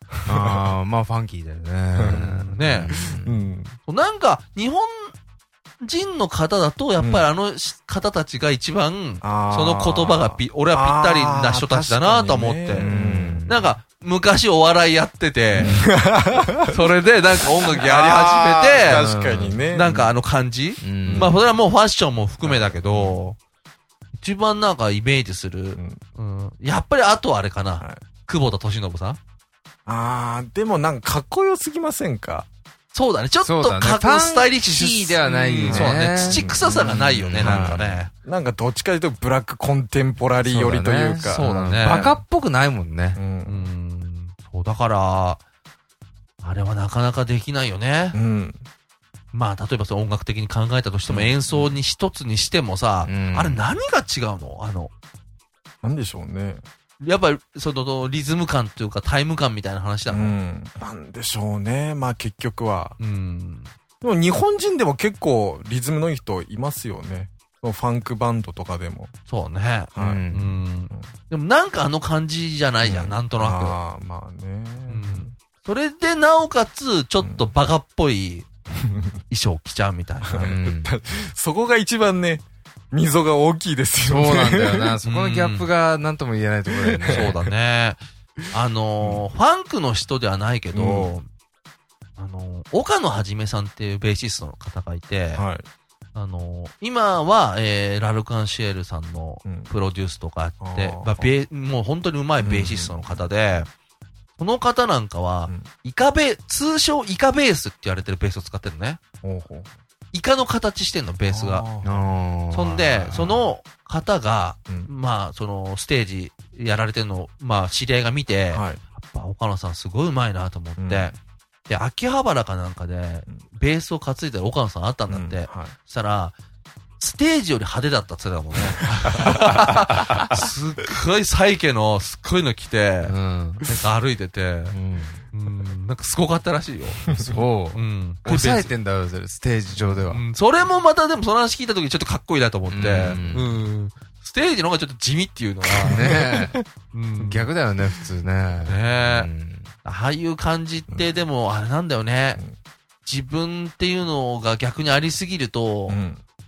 ああ、まあファンキーだよね。ねうん。なんか、日本人の方だと、やっぱりあのし方たちが一番、あーその言葉がぴ、俺はぴったりな人たちだなと思っあーて。確かにねんなんか、昔お笑いやってて、 それでなんか音楽やりあ始ー確かにめて、ね。なんかあの感じ、うんまあ、それはもうファッションも含めだけど、一番なんかイメージすうる。ん、うん、やっぱりあとはあれかな、はい久保田敏信さんあー、でもなんかかっこよすぎませんかそうだね。ちょっとそうだねかっこスタイリッシュ。ファンキーではないよねうんそうだね。土臭さがないよね、うんなんかね。なんかどっちかというとブラックコンテンポラリー寄りというか。そうだねバカっぽくないもんね。うんうん。そう、だから、あれはなかなかできないよね。うん。まあ、例えばその音楽的に考えたとしても、演奏に一つにしてもさ、うんあれ何が違うのあの、なんでしょうね。やっぱり、その、リズム感というかタイム感みたいな話だうもん。ん。なんでしょうね。まあ結局は。うん。でも日本人でも結構リズムのいい人いますよね。そのファンクバンドとかでも。そうね。うはい。うんん。でもなんかあの感じじゃないじゃん、うんなんとなああ、まあね。く。うん。それで、なおかつ、ちょっとバカっぽい衣装着ちゃうみたいな。うんそこが一番ね、溝が大きいですそうよね。なんだよな。そこのギャップが何とも言えないところ だよね。そうだね。あのー、ファンクの人ではないけど、あのー、岡野はじめさんっていうベーシストの方がいて、はい。あのー、今は、えー、ラルカンシエルさんのうんプロデュースとかあってあ、ーまあベーもう本当にうまいベーシストの方で、この方なんかはうん、イカベ、通称イカベースって言われてるベースを使ってるのね。ほうほうイカの形してんの、ベースが。ああーそんで、そ、の方が、うんまあ、その、ステージやられてるのを、まあ、知り合いが見て、ーはい。やっぱ岡野さんすごいうまいなと思って、うんで、秋葉原かなんかでん、ベースを担いだら岡野さんあったんだって、うんそはい。したら、ステージより派手だったって言ってたもんね。すっごいサイケの、すっごいの着て、うなんん。か歩いてて、うん、なんかすごかったらしいよ。そうう。ん。抑えてんだよ、それ、ステージ上ではう。んそれもまたでもその話聞いた時にちょっとかっこいいなと思って、うんうんステージの方がちょっと地味っていうのが、ねうん逆だよね、普通ね。ねえうんああいう感じって、でも、あれなんだよねうん。自分っていうのが逆にありすぎるとう、ん。